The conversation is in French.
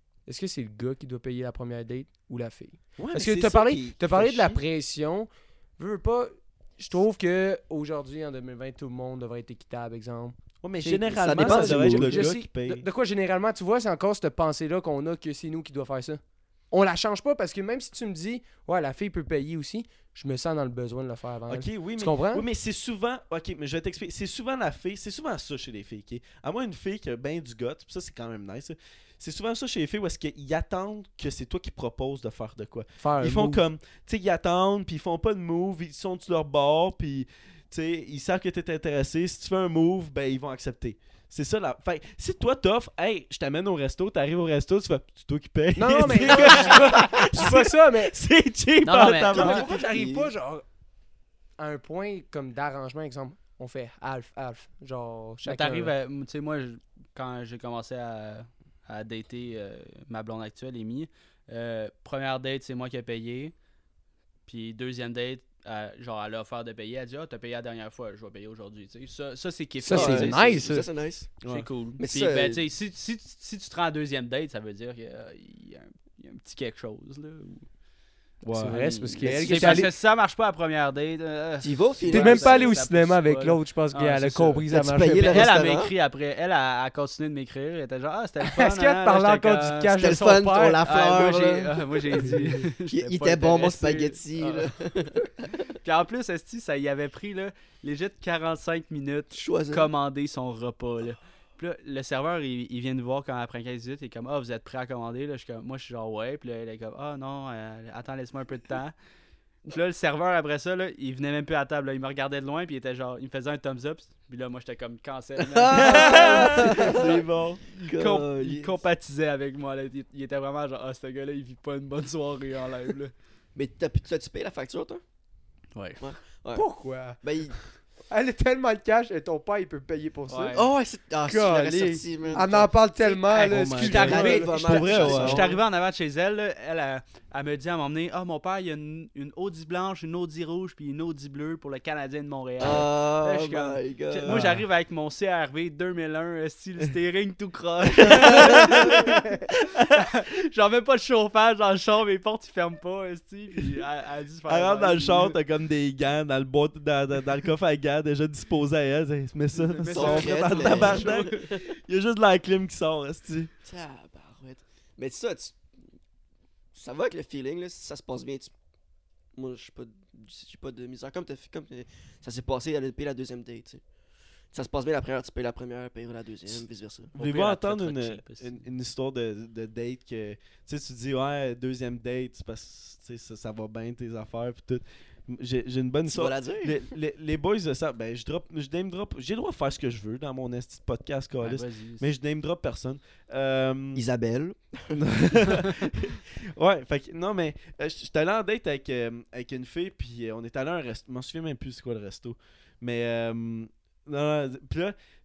est-ce que c'est le gars qui doit payer la première date ou la fille Ah, Parce que t'as parlé, t'as parlé de la pression. Veux, veux pas. Je trouve que aujourd'hui en 2020 tout le monde devrait être équitable, exemple. Ouais, mais C'est- généralement, ça, ça dépend du devrait être mood. le Je gars sais- qui paye. de, de quoi généralement tu vois c'est encore cette pensée là qu'on a que c'est nous qui doit faire ça. On la change pas parce que même si tu me dis ouais la fille peut payer aussi, je me sens dans le besoin de le faire avant. elle. Ok, oui, Tu mais comprends Oui, mais c'est souvent. Ok, mais je vais t'expliquer. C'est souvent la fille. C'est souvent ça chez les filles. ok? À moins une fille qui a bien du goth, pis ça c'est quand même nice. hein. C'est souvent ça chez les filles où est-ce qu'ils attendent que c'est toi qui proposes de faire de quoi. Faire Ils un font move. comme. Tu sais, ils attendent, puis ils font pas de move, ils sont sur leur bord, puis. Tu sais, ils savent que t'es intéressé. Si tu fais un move, ben ils vont accepter. C'est ça la. Fait que si toi t'offres, hey, je t'amène au resto, t'arrives au resto, tu fais. C'est toi qui paye. Non, non, mais C'est- non, je dis pas ça, mais. c'est cheap Non, en non, mais- Non, mais tabarnak. pourquoi t'arrives pas, genre, à un point comme d'arrangement, exemple, on fait half, half, genre, Mais chacun. T'arrives à. Tu sais, moi, je- quand j'ai commencé à, à dater euh, ma blonde actuelle, Amy, euh, première date, c'est moi qui ai payé. Puis deuxième date, euh, genre, elle a offert de payer. Elle dit Ah, t'as payé la dernière fois, je vais payer aujourd'hui. Tu sais, ça, ça c'est kiffant. Ça, Ah, c'est ouais, Tu sais, nice, ça. Ça, c'est nice. C'est Ouais. cool. Mais Puis, ça, ben, euh, tu sais, si, si, si tu te rends en deuxième date, ça veut dire qu'il y a- il y, a un- il y a un petit quelque chose. Là, ou- C'est Ouais. vrai, c'est parce que. Mais elle c'est qui C'est est parce allée- que si ça marche pas à la première date. euh, Tu y vas au final. T'es même ça- pas allé au ça pousse cinéma pas, avec là. l'autre, je pense Ah, qu'elle a c'est ça. compris, ça T'as-tu marchait pas. payé le Elle, elle, elle m'a restaurant. écrit après. Elle a, a continué de m'écrire. Elle était genre, ah, c'était le fun. Est-ce qu'elle te nanana. parlait J'étais encore comme- du cash C'était de le son fun pour père? la Ah, fleur. moi, j'ai- là. ah, moi, j'ai dit. Il j'étais il pas était bon, mon intéressé. spaghetti. Ah. là. Puis en plus, Esti, ça y avait pris, là, legit 45 minutes Choisis. commander son repas, là. Puis là, le serveur, il, il vient nous voir quand après 15 minutes, il est comme Ah, vous êtes prêt à commander là? Je suis comme, Moi, je suis genre Ouais. Puis là, il est comme Ah, non, euh, attends, laisse-moi un peu de temps. Puis là, le serveur, après ça, là, il venait même plus à la table. là. Il me regardait de loin, puis il était genre, il me faisait un thumbs up. Puis là, moi, j'étais comme cancel. man. C'est bon. il, com- il Calice. compatisait avec moi. Là. Il, il était vraiment genre, ah, ce gars-là, il vit pas une bonne soirée en live. Là. Mais t'as- t'as-tu payé la facture, toi Ouais. Pourquoi Ben, il- Elle a tellement de cash et ton père, il peut payer pour ça. Ouais. Oh, ouais, c'est. Ah, si j'avais Golly. sorti, man. On en parle tellement, Oh là. my Je suis excuse-moi, God. arrivé, là. va je mal, pourrais, ça, ouais, Ah ça, ouais. Je ça. suis arrivé en avant de chez elle, là. elle, elle, elle me dit à m'emmener Ah, mon père, il y a une, une Audi blanche, une Audi rouge, puis une Audi bleue pour le Canadien de Montréal. Ah, Je suis comme- my God. ah. Moi, j'arrive avec mon CRV 2001, euh, style steering tout croche. J'en mets pas de chauffage dans le char, mes portes ils ferment pas, euh, style, puis elle, elle dit de faire Elle rentre dans mal. le char, t'as comme des gants dans le, boîte, dans, dans- dans le coffre à gants déjà disposés à elle. Elle dit, Mets ça, mets Mets ça ça, on fait dans mais- le tabarnak. Il y a juste de la clim qui sort, esti. Tabarouette. Mais ça, tu... ça va avec le feeling, là, si ça se passe bien. tu- Moi, je suis pas, j'ai pas de misère. Comme, t'as fait- comme t'as- ça s'est passé, elle a payé la deuxième date. tu sais. Si ça se passe bien la première, tu payes la première, elle payera la deuxième, vice-versa. Voulez-vous pire, elle entendre te traite une, cheap, esti. une, une histoire de, de date que tu sais tu dis ouais deuxième date c'est parce que tu sais, ça, ça va bien tes affaires puis tout. J'ai j'ai une bonne Tu vas histoire. la dire? Les, les- les boys de ça, ben je drop, je name drop, j'ai le droit de faire ce que je veux dans mon esti de podcast Ouais, calliste, Ben, vas-y. mais je name drop personne. Euh, Isabelle. ouais, fait que, non, mais euh, j- j'étais allé en date avec, euh, avec une fille, puis euh, on est allé à un resto. Je m'en souviens même plus c'est quoi le resto. Mais, euh, non, non, puis là,